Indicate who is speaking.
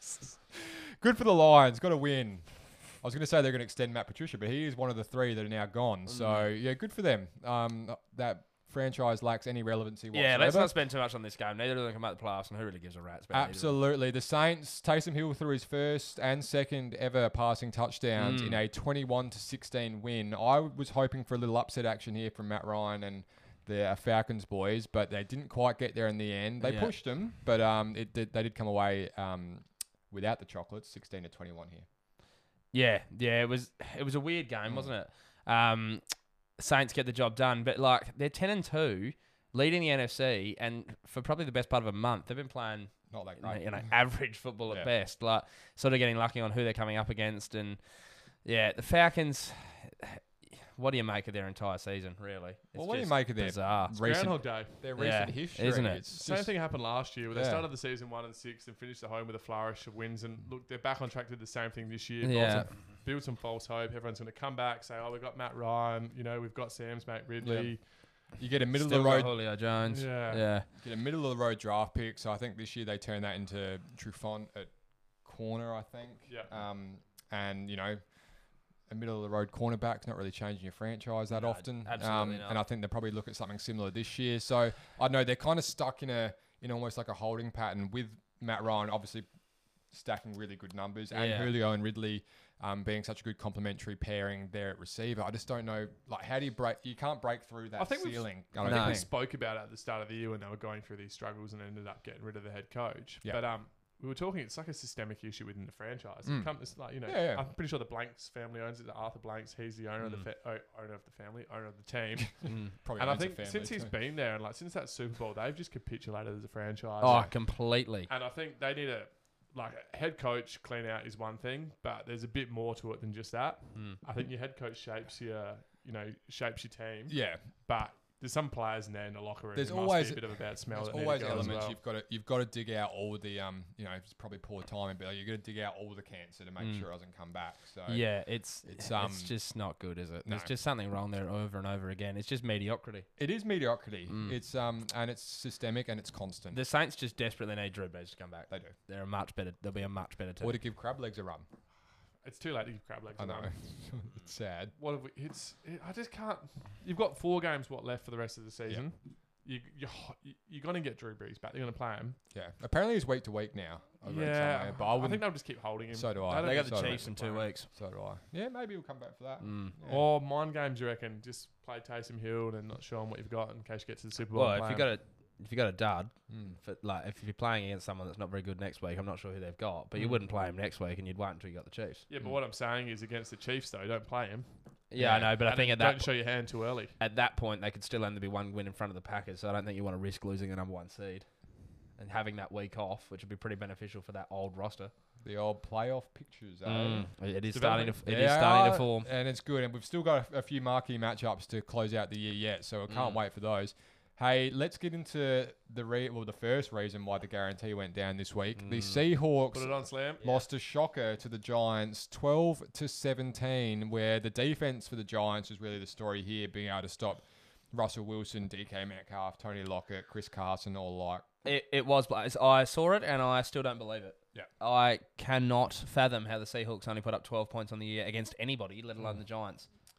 Speaker 1: Good for the Lions. Got a win. I was going to say they're going to extend Matt Patricia, but he is one of the three that are now gone. So
Speaker 2: Mm.
Speaker 1: yeah, good for them. Um, that franchise lacks any relevancy whatsoever.
Speaker 2: Yeah, let's not spend too much on this game. Neither of them come out the playoffs, and who really gives a rat's about either of them.
Speaker 1: Absolutely. The Saints, Taysom Hill threw his first and second ever passing touchdowns
Speaker 2: Mm.
Speaker 1: in a 21 to 16 win. I was hoping for a little upset action here from Matt Ryan and the uh, Falcons boys, but they didn't quite get there in the end. They
Speaker 2: Yeah.
Speaker 1: pushed them, but um, it did, they did come away um, without the chocolates, 16 to 21 here.
Speaker 2: Yeah, yeah, it was it was a weird game,
Speaker 1: Mm.
Speaker 2: wasn't it? Um, Saints get the job done, but like they're ten and two, leading the NFC, and for probably the best part of a month, they've been playing
Speaker 1: Not that
Speaker 2: you know,
Speaker 1: great.
Speaker 2: you know, average football
Speaker 1: Mm. Yeah.
Speaker 2: at best, like sort of getting lucky on who they're coming up against, and yeah, the Falcons. what do you make of their entire season, really? It's
Speaker 1: Well, what do you
Speaker 2: just
Speaker 1: make of their
Speaker 2: bizarre.
Speaker 1: recent,
Speaker 3: Groundhog Day.
Speaker 1: their
Speaker 2: Yeah,
Speaker 1: recent history?
Speaker 2: isn't it?
Speaker 1: It's
Speaker 3: Same
Speaker 1: just-
Speaker 3: thing happened last year where they
Speaker 1: Yeah.
Speaker 3: started the season one and six and finished at home with a flourish of wins. And look, they're back on track to do the same thing this year. Build
Speaker 2: Yeah.
Speaker 3: some- build some false hope. Everyone's going to come back, say, oh, we've got Matt Ryan. You know, we've got Sam's mate Ridley.
Speaker 1: You get a middle
Speaker 2: Still
Speaker 1: of the
Speaker 2: got
Speaker 1: road,
Speaker 2: Julio Jones.
Speaker 3: Yeah.
Speaker 2: yeah.
Speaker 1: get a middle of the road draft pick. So I think this year they turned that into Trufant at corner. I think.
Speaker 3: Yeah.
Speaker 1: Um, and you know, a middle of the road cornerback's not really changing your franchise that
Speaker 2: No,
Speaker 1: often.
Speaker 2: absolutely
Speaker 1: um,
Speaker 2: not.
Speaker 1: And I think they'll probably look at something similar this year. So I know they're kind of stuck in a in almost like a holding pattern with Matt Ryan, obviously stacking really good numbers, and
Speaker 2: Yeah.
Speaker 1: Julio and Ridley. Um, being such a good complementary pairing there at receiver, I just don't know. Like, how do you break? You can't break through that
Speaker 3: I think we've-
Speaker 1: ceiling. I
Speaker 3: I
Speaker 1: don't
Speaker 2: No.
Speaker 3: think we
Speaker 1: think.
Speaker 3: spoke about it at the start of the year when they were going through these struggles and ended up getting rid of the head coach.
Speaker 1: Yeah.
Speaker 3: But um, we were talking, it's like a systemic issue within the franchise.
Speaker 1: Mm.
Speaker 3: It comes, it's like, you know,
Speaker 1: Yeah, yeah.
Speaker 3: I'm pretty sure the Blanks family owns it, the Arthur Blanks. He's the owner of the
Speaker 2: Mm.
Speaker 3: fa- o- owner of the family, owner of the team.
Speaker 2: Mm.
Speaker 1: Probably
Speaker 3: and I
Speaker 1: owns a
Speaker 3: think
Speaker 1: family
Speaker 3: since he's
Speaker 1: too.
Speaker 3: been there and like since that Super Bowl, they've just capitulated as a franchise.
Speaker 2: Oh,
Speaker 3: Like,
Speaker 2: completely.
Speaker 3: and I think they need a like a head coach clean out is one thing, but there's a bit more to it than just that.
Speaker 2: Mm.
Speaker 3: I think your head coach shapes your you know shapes your team,
Speaker 1: Yeah,
Speaker 3: but there's some players in there in the locker room.
Speaker 1: There's
Speaker 3: There's
Speaker 1: always-
Speaker 3: always a bit of a bad smell.
Speaker 1: There's
Speaker 3: that need to
Speaker 1: always
Speaker 3: go as
Speaker 1: elements
Speaker 3: well.
Speaker 1: you've got to you've got to dig out all the um you know it's probably poor timing, but you've got to dig out all the cancer to make
Speaker 2: Mm.
Speaker 1: sure it doesn't come back. So
Speaker 2: Yeah, it's
Speaker 1: It's,
Speaker 2: it's,
Speaker 1: um,
Speaker 2: just not good, is it?
Speaker 1: no.
Speaker 2: There's just something wrong there over and over again. It's just mediocrity.
Speaker 1: it is mediocrity.
Speaker 2: Mm.
Speaker 1: It's um and it's systemic and it's constant.
Speaker 2: The Saints just desperately need Drew Brees to come back.
Speaker 1: they do.
Speaker 2: They're a much better. They'll be a much better team.
Speaker 1: Or to give crab legs a run.
Speaker 3: It's too late to give crab legs.
Speaker 1: I
Speaker 3: a
Speaker 1: know.
Speaker 3: run.
Speaker 1: it's sad.
Speaker 3: What have we? It's it, I just can't. You've got four games what left for the rest of the season. You you you- you're gonna get Drew Brees back. You're gonna play him.
Speaker 1: Yeah. Apparently he's week to week now. I read somewhere, but I
Speaker 3: I think
Speaker 1: wouldn't.
Speaker 3: they'll just keep holding him.
Speaker 1: so do I.
Speaker 3: They
Speaker 2: they got
Speaker 3: think
Speaker 2: the
Speaker 3: so, mate.
Speaker 2: Chiefs in two weeks.
Speaker 1: So do I. Yeah, maybe we'll come back for that.
Speaker 2: Mm.
Speaker 1: Yeah.
Speaker 3: Or mind games, you reckon? Just play Taysom Hill and not show him what you've got in case you get to the Super Bowl.
Speaker 2: Well,
Speaker 3: and
Speaker 2: if you
Speaker 3: play
Speaker 2: got a if you got a dud,
Speaker 3: Hmm.
Speaker 1: Mm.
Speaker 2: for, like if you're playing against someone that's not very good next week, I'm not sure who they've got, but you
Speaker 1: Mm.
Speaker 2: wouldn't play him next week, and you'd wait until you got the Chiefs.
Speaker 3: him. yeah, but
Speaker 1: Mm.
Speaker 3: what I'm saying is against the Chiefs, though, don't play him.
Speaker 2: Yeah, I
Speaker 1: Yeah.
Speaker 2: know, but I
Speaker 3: And
Speaker 2: think at
Speaker 3: don't
Speaker 2: that
Speaker 3: show your hand too early.
Speaker 2: at that point they could still only be one win in front of the Packers, so I don't think you want to risk losing the number one seed and having that week off, which would be pretty beneficial for that old roster.
Speaker 1: The old playoff pictures.
Speaker 2: Mm.
Speaker 1: Eh?
Speaker 3: Um,
Speaker 2: It it is starting to it is
Speaker 1: They
Speaker 2: starting
Speaker 1: are,
Speaker 2: to form.
Speaker 1: And it's good. And we've still got a, a few marquee matchups to close out the year yet, so I can't
Speaker 2: Mm.
Speaker 1: wait for those. Hey, let's get into the re- well, the first reason why the guarantee went down this week. The
Speaker 2: Mm.
Speaker 3: Put
Speaker 1: Seahawks
Speaker 3: it on slam.
Speaker 1: lost a shocker to the Giants, 12 to 17, where the defense for the Giants was really the story here, being able to stop Russell Wilson, DK Metcalf, Tony Lockett, Chris Carson, all like.
Speaker 2: It, it was, but it's- I saw it and I still don't believe it.
Speaker 1: Yeah.
Speaker 2: I cannot fathom how the Seahawks only put up 12 points on the year against anybody, let alone the Giants.